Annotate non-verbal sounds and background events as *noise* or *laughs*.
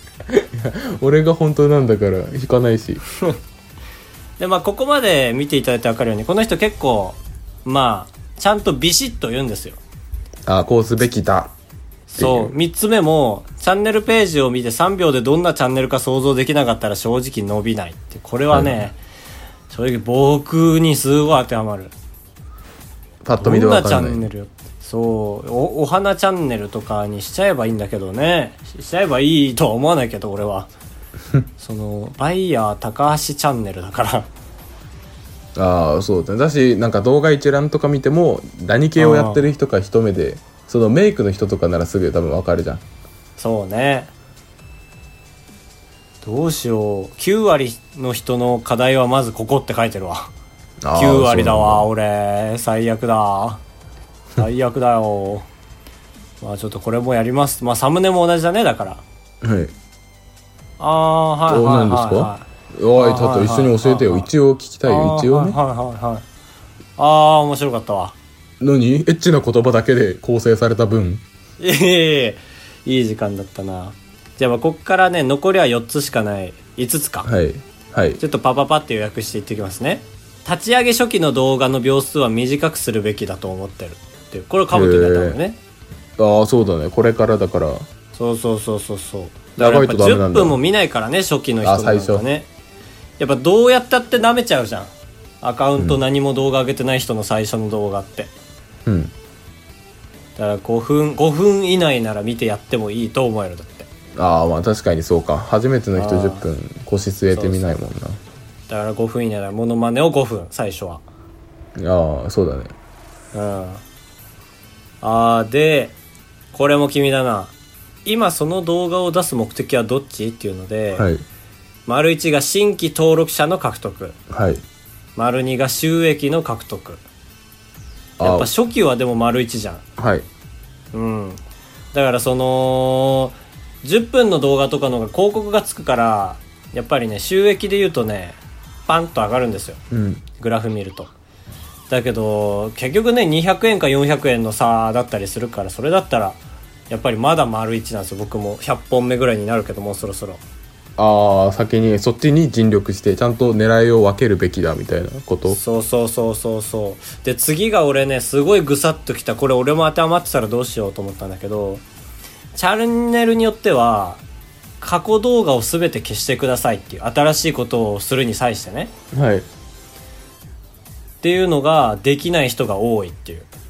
俺が本当なんだから引かないしで、まあ、ここまで見ていただいてわかるように、この人結構、まあ、ちゃんとビシッと言うんですよ。ああこうすべきだそう。三つ目も、チャンネルページを見て3秒でどんなチャンネルか想像できなかったら正直伸びないって。これはね、正直僕にすごい当てはまる。パッとど見んでなわチャかんないンネルよそうお、お花チャンネルとかにしちゃえばいいんだけどね。ししちゃえばいいとは思わないけど、*laughs* 俺は。その、バイヤー高橋チャンネルだから。ああそうだねだしなんか動画一覧とか見ても何系をやってる人か一目でそのメイクの人とかならすぐ多分わかるじゃんそうねどうしよう9割の人の課題はまずここって書いてるわあー9割だわそう俺最悪だ最悪だよまあちょっとこれもやりますまあサムネも同じだねだからなんだはいああはいどうはないんですかはいはいおあいーちょっと一緒に教えてよはいはいはい一応聞きたいあよー一応ねはいはいはいはいああ面白かったわ *laughs* 何エッチな言葉だけで構成された分いやいやいやいい時間だったなじゃあまあこっからね残りは4つしかない5つかはいはいちょっとパパパって予約していってきますね。立ち上げ初期の動画の秒数は短くするべきだと思ってるっていう。これかぶってんだったんだね。ああそうだねこれからだからそうそうそうそうそう。だ長からやいっぱとダメな10んだ分も見ないからね、初期の人あ最初なんかね。やっぱどうやったって舐めちゃうじゃん。アカウント何も動画上げてない人の最初の動画って。うんだから5分、5分以内なら見てやってもいいと思えるだって。ああまあ確かにそうか初めての人あー10分腰据えてみないもんなだから5分以内ならモノマネを5分、最初は。ああーそうだねうん。ああー、で、これも君だな。今その動画を出す目的はどっちっていうので、はい丸1が新規登録者の獲得、はい丸2が収益の獲得。やっあぱあ初期はでも丸1じゃん。はいうん。だからその、10分の動画とかの方が広告がつくから、やっぱりね、収益で言うとね、パンと上がるんですよ。うんグラフ見るとだけど結局ね200円か400円の差だったりするからそれだったらやっぱりまだ丸1なんですよ僕も100本目ぐらいになるけどもうそろそろああ先にそっちに尽力してちゃんと狙いを分けるべきだみたいなことそうそうそうそうそうで次が俺ねすごいぐさっときたこれ俺も当てはまってたらどうしようと思ったんだけどチャンネルによっては過去動画を全て消してくださいっていう新しいことをするに際してねはいっていうのができない人が多いってい